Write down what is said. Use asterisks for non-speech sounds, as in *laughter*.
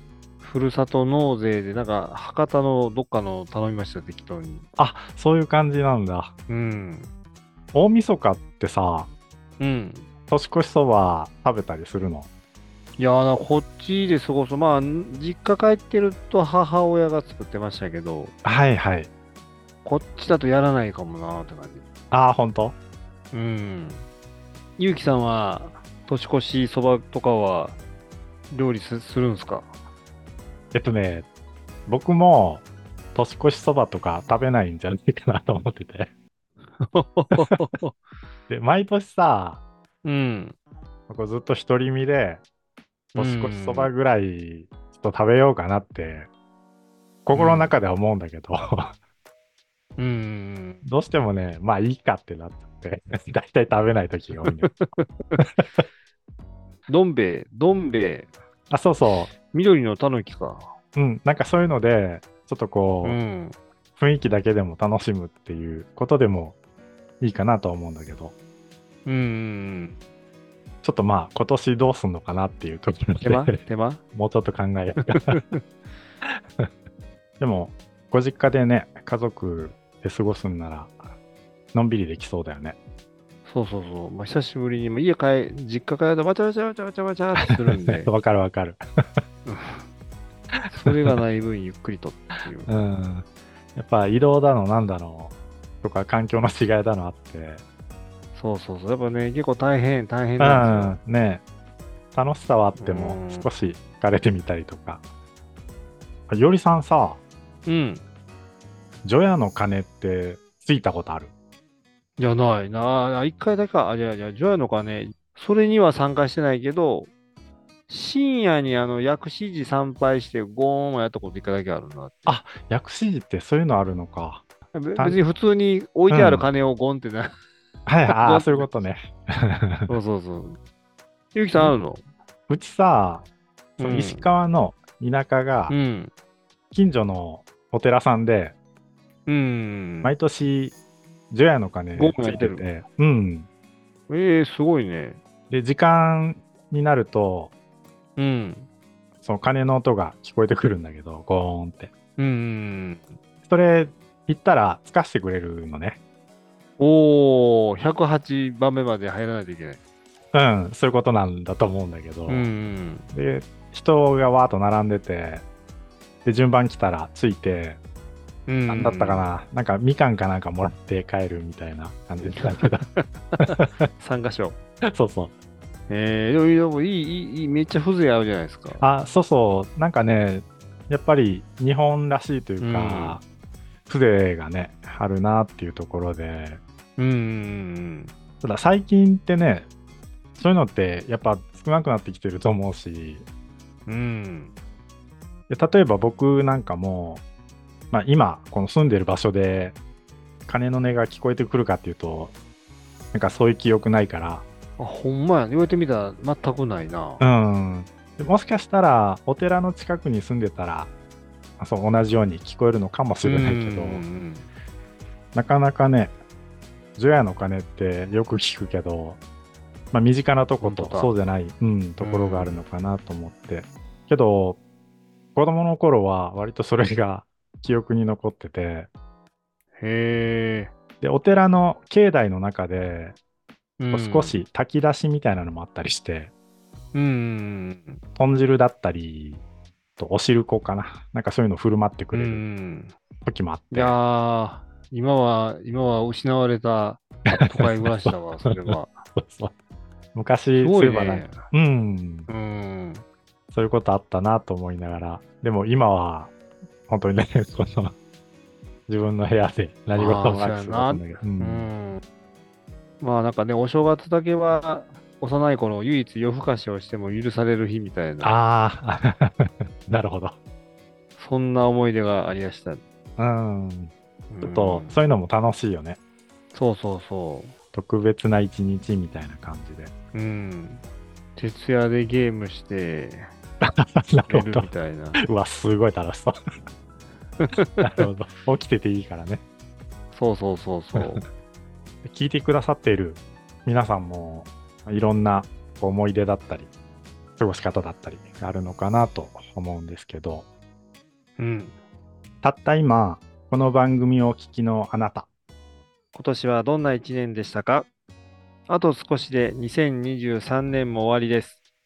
ふるさと納税で、なんか、博多のどっかの頼みました、適当に。あそういう感じなんだうん。大晦日ってさうん。年越しそば食べたりするのいやーなこっちで過ごす、まあ、実家帰ってると母親が作ってましたけど、はいはいこっちだとやらないかもなーって感ああほんとじ。うん。ゆうきさんは、年越しそばとかは、料理すするんですかえっとね、僕も年越しそばとか食べないんじゃないかなと思ってて。 *laughs* で、毎年さ、 *laughs* うん。こうずっと独り身で、年越しそばぐらいちょっと食べようかなって、心の中では思うんだけど、 *laughs* うん。どうしてもね、まあいいかってなっちゃって、 *laughs* だいたい食べない時が多いんだ *laughs* よどん兵衛、どん兵衛、あ、そうそ緑のたぬきか。う。うん、なんかそういうので、ちょっとこうう、ん。雰囲気だけでも楽しむっていうことでもいいかなとは思うんだけど、うん。ちょっとまあ今年どうすんのかなっていうところで手間手間もうちょっと考えようかなでも、ご実家でね、家族で過ごすんなら、のんびりできそうだよね。そうそうそう。まあ、久しぶりに、まあ、家帰、実家帰るとバチャバチャバチャバチャバチャってするんで、わかるわかる。それがない分ゆっくりとって *laughs* いう。うん。やっぱ移動だの、なんだの、とか環境の違いだのあって、そうそうそう。やっぱね、結構大変、大変うなんん、ねえ楽しさはあってもうん、少し疲れてみたりとか。あいおりさんさ、ですよ。うん。除夜の鐘ってついたことあるいや、ないな。あ一回だけは、あ、いやいや、ジョヤの鐘、それには参加してないけど、深夜にあの薬師寺参拝してゴーンはやったこと一回だけあるなって。薬師寺ってそういうのある *laughs* のか。べた別に普通に置いてある鐘をゴンってな。はい、あ *laughs* あ、そういうことね。 *laughs* そうそうそう。ゆうきさんあるのうちさ、そのうん石川の田舎がうん。近所のお寺さんでうん。毎年除夜の鐘つ豪華にいやってててるうん、ええすごいね。で時間になるとうん。その鐘の音が聞こえてくるんだけどゴーンってうん。それ行ったらつかしてくれるのねおお、108番目まで入らないといけない。うん、そういうことなんだと思うんだけど、うん。で、人がわーっと並んでて、で、順番来たらついて、うんなんだったかな、なんかみかんかなんかもらって帰るみたいな感じだ *laughs* けど、参加賞。そうそう。えー、でもでもいい、いい、いい、めっちゃ風情合うじゃないですか。あ、そうそう、なんかね、やっぱり日本らしいというか、風情がね、あるなっていうところで、うんうんただ最近ってね、そういうのってやっぱ少なくなってきてると思うし、うん。うん。で例えば僕なんかも、まあ、今この住んでる場所で鐘の音が聞こえてくるかっていうとなんかそういう記憶ないかあ、ほんまや。言われてみたら全くないな。ら、うん、でもしかしたらお寺の近くに住んでたらあそう同じように聞こえるのかもしれないけど、うんうんなかなかね除夜の鐘ってよく聞くけど、まあ、身近なとこ本と当だそうじゃない、うん、ところがあるのかなと思って、けど子供の頃は割とそれ *laughs* が記憶に残ってて。へでお寺の境内の中でえ。こう少。し炊き出しみたいなのもあったりして、うんうん豚汁だったりとお汁粉かななんかそういうの振る舞ってうくん。うれるん。時もあっいて、やー、今は、今は失われた都会暮らしだわ、それは。そうそう昔す *laughs* そごういえいばなんか、ね。うんうん。そういうことあったなと思いながらでも今は本当にね *laughs* この自分の部屋で何事もなく過ごすんだけど、ううんんまあなんかね、お正月だけは幼い頃唯一夜更かしをしても許される日みたいな、ああ *laughs* なるほど、そんな思い出がありました。ちうん、ちょょっとそういうのも楽しいよねそうそうそ特別な一日みたいな感じで *laughs* う。うん。徹夜でゲームしてなる寝ほるどみ。たいな。うわ、すごい楽しそう。 *laughs* なるほど。起きてていいからね。そうそうそうそう。聞いてくださっている皆さんも、いろんな思い出だったり、過ごし方だったりがあるのかなと思うんですけど、 *laughs* うん。たった今、この番組をお聞きのあなた、今年はどんな1年でしたかあと少しで2023年も終わりです。